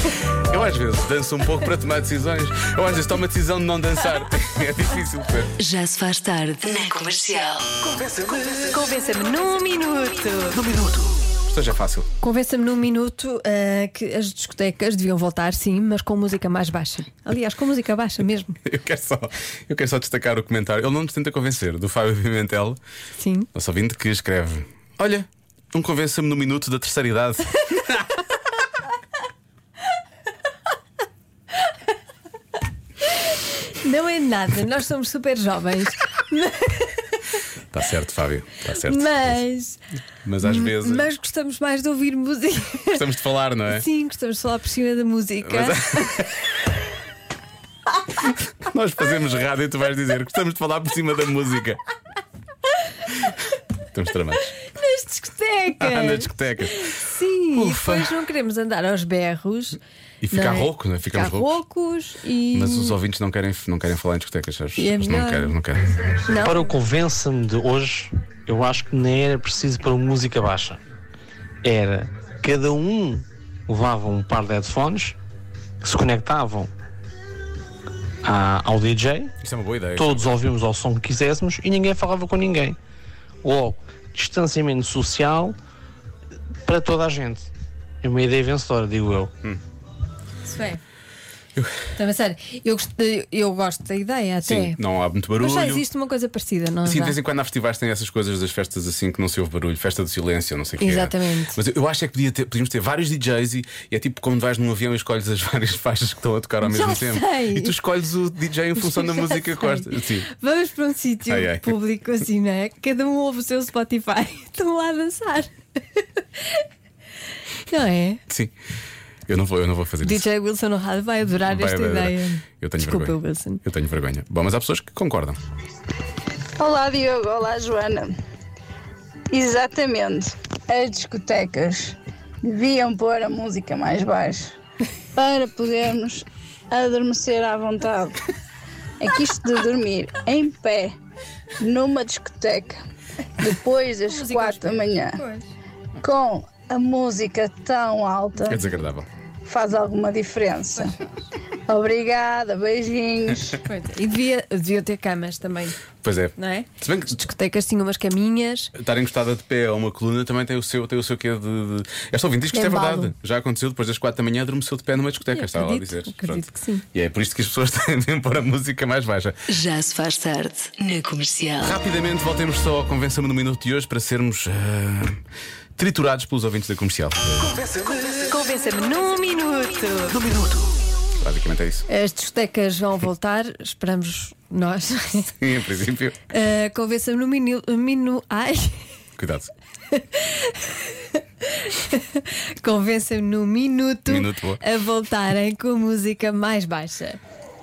Eu às vezes danço um pouco para tomar decisões. Eu às vezes tomo a decisão de não dançar. É difícil. pá. Já se faz tarde na comercial. Convença-me num minuto. Isto já é fácil. Convença-me num minuto ah, que as discotecas deviam voltar, sim, mas com música mais baixa. Aliás, com música baixa mesmo. Eu quero só, eu quero só destacar o comentário. Ele não nos tenta convencer, do Fábio Pimentel, Sim. nosso ouvinte, que escreve: Olha, não convença-me no minuto da terceira idade. Não é nada, nós somos super jovens, Está Tá certo, Fábio. Está certo. mas, Mas às vezes mas gostamos mais de ouvir música. gostamos de falar, não é? Sim, gostamos de falar por cima da música. Mas- é. Nós fazemos rádio e tu vais dizer: Gostamos de falar por cima da música. Estamos tramados. Nas discotecas. Ah, nas discotecas. Sim, Ufa. e depois não queremos andar aos berros. E ficar não é? rouco, não é? Ficamos ficar roucos. roucos e. Mas os ouvintes não querem, não querem falar em discotecas, sabes? E é Eles não melhor. querem, não querem. Não? Para o Convença-me de hoje, eu acho que nem era preciso para música baixa. Era cada um levava um par de headphones que se conectavam à- ao DJ, Isto é uma boa ideia. todos ouvimos ao som que quiséssemos e ninguém falava com ninguém. Logo, distanciamento social para toda a gente. É uma ideia vencedora, digo eu. Isso bem. Então, mas sério, eu, gost- eu gosto da ideia até. Sim, não há muito É. Mas barulho. já existe uma coisa parecida, não Sim, de já? vez em quando há festivais que têm essas coisas das festas assim que não se ouve barulho, festa do silêncio, não sei o que Exatamente. Mas eu- eu acho é que podia ter- podíamos ter vários DJs e, e é tipo quando vais num avião e escolhes as várias faixas que estão a tocar ao Já mesmo tempo. sei. E tu escolhes o DJ em função da Já música que sei. gostas. Sim. Vamos para um sítio Ai, ai. público assim, não é? Cada um ouve o seu Spotify e estão lá a dançar. Não é? Sim. Eu não vou, eu não vou fazer isso. DJ Wilson Honrado vai adorar Vai, esta vai, vai. ideia. Eu tenho Desculpa, vergonha. Wilson. Eu tenho vergonha. Bom, mas há pessoas que concordam. Olá Diogo, olá Joana. Exatamente, as discotecas deviam pôr a música mais baixa para podermos adormecer à vontade. É que isto de dormir em pé numa discoteca depois das música aos quatro da manhã com a música tão alta É desagradável. faz alguma diferença. Obrigada, beijinhos. Pois é. E devia, devia ter camas também, Pois é. não é? Se bem que Discotecas tinham umas caminhas. Estar encostada de pé a uma coluna também tem o seu, tem o seu quê de. de... Esta ouvinte diz que isto é Embalo. verdade. Já aconteceu depois das quatro da manhã, adormeceu de pé numa discoteca, Eu estava lá a acredito, dizer. acredito que sim. E é por isto que as pessoas tendem a pôr a música mais baixa. Já se faz tarde na comercial. Rapidamente voltemos só ao Convença-me no Minuto de hoje para sermos ah, triturados pelos ouvintes da comercial. Convença-me num minuto. Basicamente é isso. As discotecas vão voltar, esperamos nós. Eh, E, em princípio, Uh, Convença-me num minu, minu- ai, Cuidado. Convença-me num minuto, Minuto, boa. a voltarem com a música mais baixa.